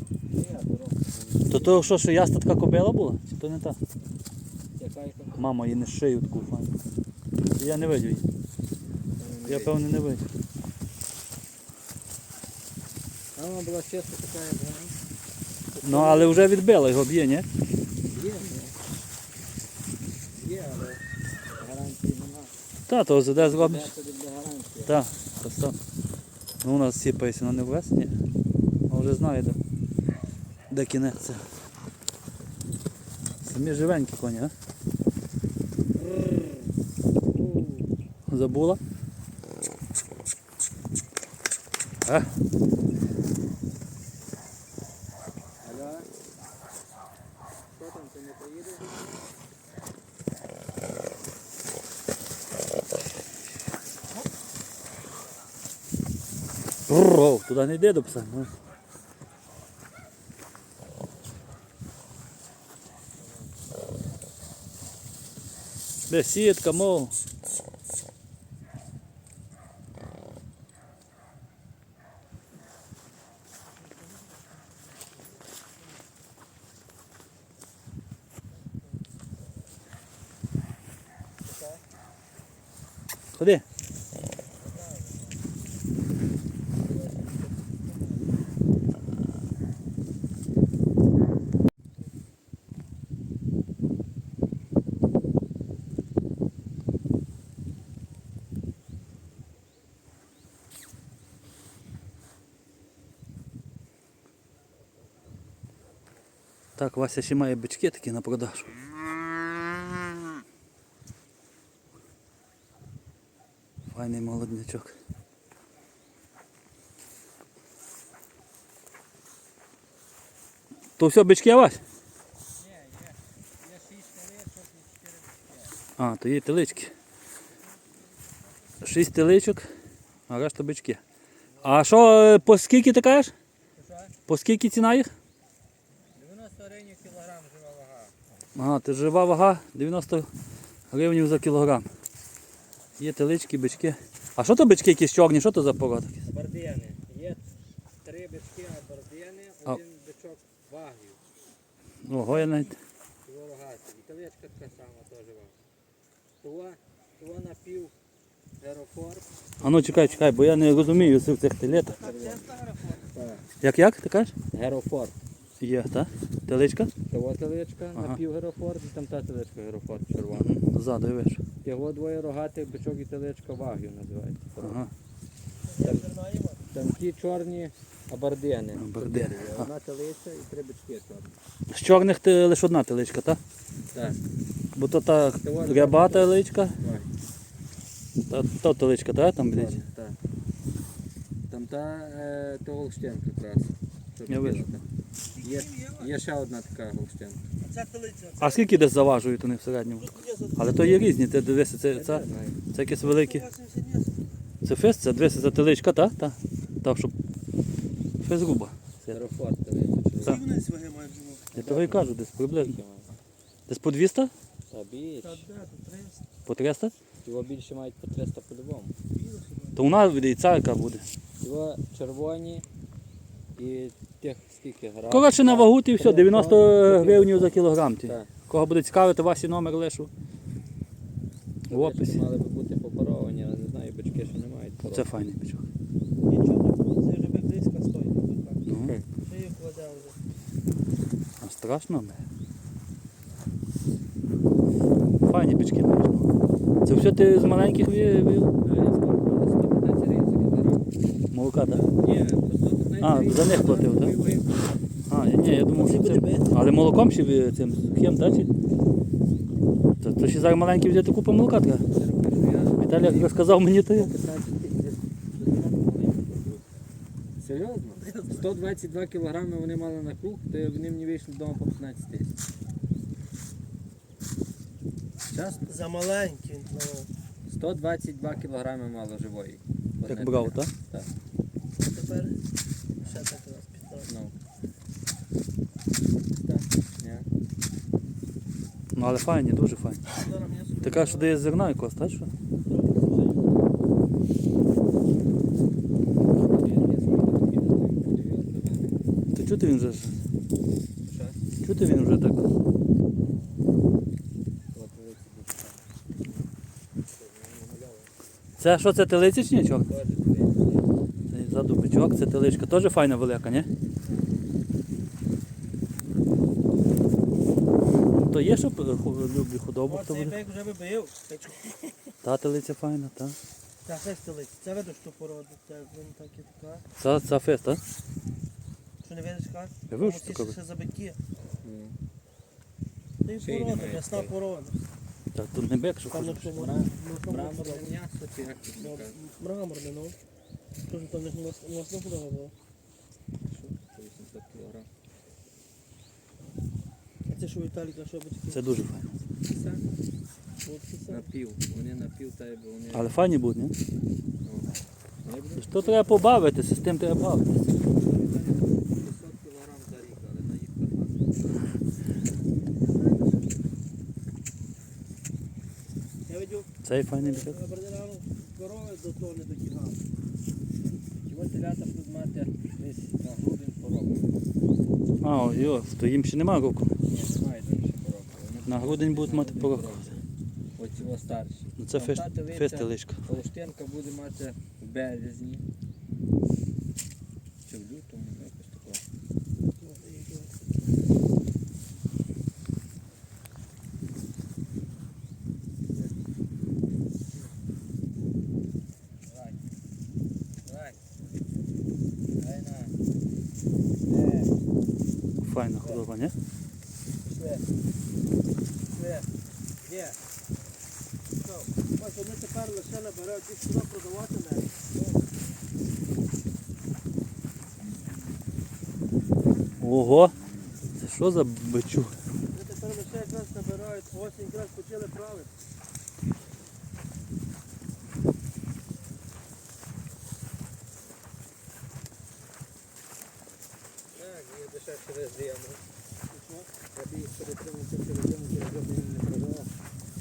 Ні, дорога. То то що, що яста така кобила була? Чи то не та? Яка яка? Мама її не шию таку файну. Я не видів її. Я певно не видів. Вона була чесно така, як вона. Ну але вже відбила його б'є, ні? Є, є. Є, але гарантії немає. Та, то ОЗД зробиш. Так, просто. Ну у нас сіпається на не ввес, ні. А вже знаю, де, де кінець це. Самі живенькі коні, а? Забула? А? Алло? Що там, ти не поїдеш? Рррр, туди не йди до пса. ну. Бесідка, мов. Ходи. Так, Вася ще має бички такі на продажу. Файний молоднячок. То все бички, Вась? Ні, є. Є шість телечок і чотири А, то є телички. Шість теличок, а решта бички. А що, е, по скільки ти кажеш? По скільки ціна їх? 90 гривень кілограм жива вага. Ага, ти жива вага 90 гривень за кілограм. Є телички, бички. А що то бички якісь чорні, що то за порода? такі? Бардіни. Є три бички абордіни, А. один бичок вагів. Ого, я навіть. Його рогаті. І телечка така сама теж вага. Того Його напів герофорб. А ну чекай, чекай, бо я не розумію в цих телетах. Як як ти кажеш? Герофорб. Є, так? Теличка? Того телечка Ага. напів герофорб, і там та телечка герофорб червона. Ззаду, я вижу. Його двоє рогатих бичок і телечка вагю називається. Ага. Знаємо. Там ті чорні Чотири є. ага. Одна телиця і три бички чорні. З чорних ти лише одна теличка, так? Так. Бо то та ряба теличка, та, та теличка, так? Там блядь. так. Там та е, то якраз. Я вижу. Є, є ще одна така голштенка. А скільки десь заважують вони в середньому? За Але то є різні, ти дивися, це, це, це якісь великі. Це фест, це дивися, це теличка, так? Так, так щоб фест груба. Телиця Так. Я того і кажу, десь приблизно. Десь по 200? Та більше. де, тут 300. По 300? Його більше мають по 300 по-любому. То вона і ця яка буде. Його червоні і тих скільки грам. Коротше на вагу і все, 90 гривень за кілограм. ті. Так. Кого буде цікавити, Васі номер лишу. В описі. Мали би бути попаровані, але не знаю, бички ще не мають Це файний бичок. Нічого не буде, це вже бекрийська стоїть. Ну, Ще її кладе вже. а страшно не. Файні бички маєш. ну. Це все ти з маленьких ві- вів? Молока, так? Ні, 115 А, за них платив, так? А, ні, я думав, що Це? Але молоком ще цим сухим, так? То, то ще зараз маленький взяти купу молока. Я Віталій як розказав мені, то я. 15. Серйозно? 122 кілограми вони мали на круг, то вони мені вийшли вдома по 15 тисяч. За маленький. ну. 122 кілограми мало живої. Як брав, так? Так. А тепер ще так раз 15. Ну. Але файні, дуже файні. Ти кажеш, що дає зерна якось, так? Що? То чути він вже? ж? Чути він вже так? Це що це телиця чи ні, чорт? Це ззаду це теличка. Теж файна велика, ні? То є, що люблю худобу, О, хто цей буде? вже вибив. Та телиця файна, та. Та фест телиця. Це видно, що порода. Це він так і така. Це, це фест, так? Що не видиш як? Я вивчу таке. ще за бики. Та й Ще й порода, м'ясна порода. Так, тут не бек, що хочеш. Мраморне м'ясо чи як це. Мраморне, ну. Кажу, там була. Що? Це 800 кілограм. А це що Віталіка, що батьки? Це дуже файно. Це напів. Вони напів, та й бо вони... Але файні будуть, ні? Що треба побавитися, з тим треба бавитися. 500 кілограм за рік, але на їх карман. Я видів, Цей файний на корови до того не дотягали. Його телята будуть мати десь на грудень пороку. А, йо, то їм ще немає року. Ні, немає там ще по року. Вони На грудень будуть мати по року. Ось його старші. Ну це Там фест, та телиця, буде мати в березні. Чи в лютому, ну, якось такого. Давай. Давай. Дай на. Е, Файна худоба, ні? Пішли. Пішли. Є. Що? Бачу, вони тепер лише набирають їх сюди продавати навіть. Ого! Це що за бичук? Вони тепер лише якраз набирають, осінь якраз почали правити. Так, є дешевше резину. Що? Я б їх перетримав через резину, через резину